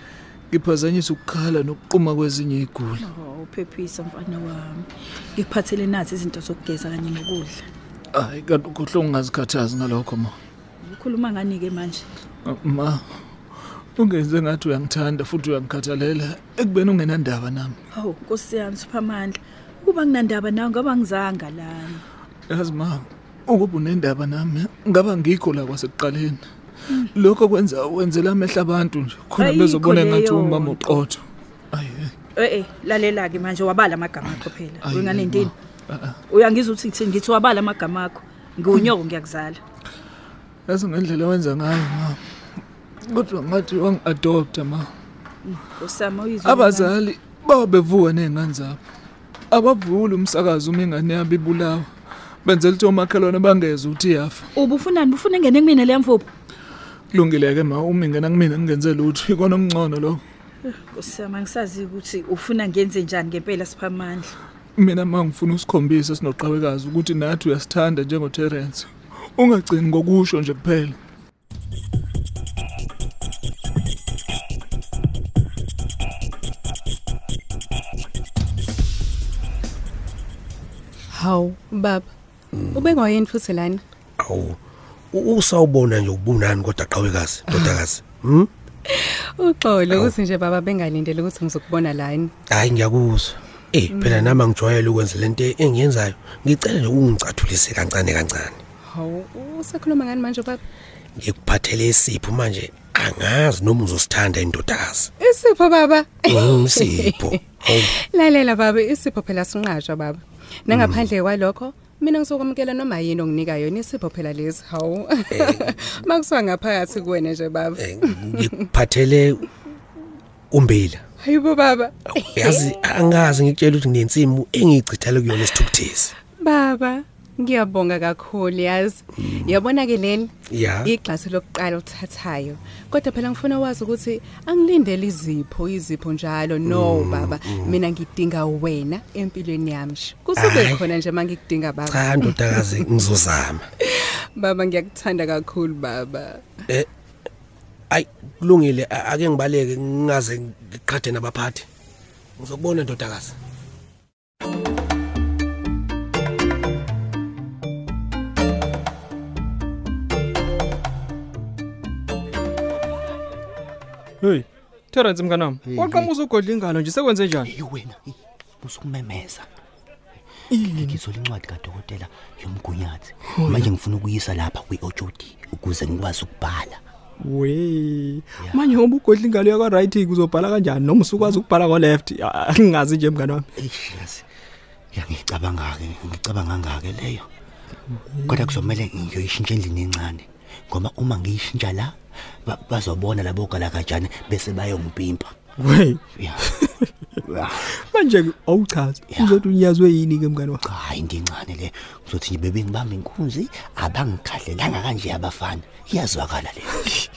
Ngiphazanyisa ukukhala nokuquma kwezinye igulu. Oh, uphephisa mfana wami. Ngikuphathele nathi izinto zokugeza kanye nokudla. Hayi kanti ukhohle ungazikhathazi ngalokho ma. Ukhuluma ngani ke manje? Ma. Ungenze ngathi uyangithanda futhi uyangikhathalela ekubeni ungenandaba nami. Hawu nkosi yami Siphamandla. Kuba nginandaba nawe ngoba ngizanga lana. Yazi ma, ukuba unendaba nami ngaba ngikho la kwasekuqaleni. Lokho kwenza wenzela amehla abantu nje khona Ayikho bezobona ngathi leyo umama nto. uqotho. Ayi. Eh eh lalela ke manje wabala amagama akho phela. Ayi, Unganendini? ma. Ah, ah. Uyangizwa uthi ngithini ngithi wabala amagama akho. Ngiwunyoko ngiyakuzala. yazi ngendlela wenza ngayo ma kodwa ngathi wangi-adopta ma Nkosama uyizwa. abazali babevuka ney'ngane zabo abavuli umsakazi uma ingane yabo ibulawa benzela ukuthi omakhelwane bangeze ukuthi iyafa Ubufunani bufuna ngene kumina leya mvubu. kulungile-ke ma uma ingena kumina ngingenze lutho ikona okungcono lokho Nkosi yami angisazi ukuthi ufuna ngenze njani ngempela siphamandla. mina ma ngifuna usikhombisa sinoqawekazi ukuthi nathi uyasithanda njengoterence ungagcini ngokusho nje kuphela Hawu baba. Ube ngoyini futhi lana? awu u- usawubona nje ubunani kodwa qhawekazi ndodakazi hm Uxolo ukuthi nje baba bengalindele ukuthi ngizokubona lana. hayi ngiyakuzwa eh phela nami angijwayele ukwenza lento engiyenzayo ngicela nje ungicathulise kancane kancane Hawu usekhuluma ngani manje baba? ngikuphathele isipho manje angazi noma uzosithanda indodakazi Isipho baba. Mm, sipho Hawu, Lalela baba isipho phela sinqajwa baba. Nangaphandle kwalokho mina ngizokwamukela noma yini onginika yona isipho phela lezi. Hawu. Makuswa ngaphakathi kuwena nje baba. eh, ngikuphathele umbila hayibo baba yazi angazi ngikutshela ukuthi nginensimu engiyichithele kuyona isithukuthezi baba ngiyabonga kakhulu yazi Mm. yabona ke leli Ya. igxasi lokuqala othathayo kodwa phela ngifuna wazi ukuthi angilindele izipho izipho njalo no Mm, baba mina ngidinga wena empilweni yami sh. Hhayi. kusube khona nje mangikudinga baba cha ndodakazi ngizozama baba ngiyakuthanda kakhulu baba ayi Eh, kulungile a- ake ngibaleke ngingaze ngiqhathe nabaphathi ngizokubona ndodakazi heyi terence mnganami waqama uzogodla ingalo nje sekwenze njani eyi wena eyi, usukumemeza ilingizo lencwadi kadokotela yomgunyathi manje ngifuna ukuyisa lapha kwi-otod ukuze ngikwazi ukubhala we manje ngoba ugodla ingalo yakwa-right uzobhala kanjani noma usukwazi ukubhala ko-left Ah, ngingazi nje mngani wami eish yazi yangiyicabanga-ke ngicabanga-ke leyo kodwa kuzomele ngiyoyishintsha endlini encane ngoba uma ngiyishintsha la ba- bazobona labogalakajane bese bayongipimpa we ya manje-ke awuchazi Ya. uzothi unyazwe yini-ke mngani wami cha hayi into encane le ngizothi nje bebengibamba inkunzi abangikhadlelanga kanje abafana iyazwakala leyo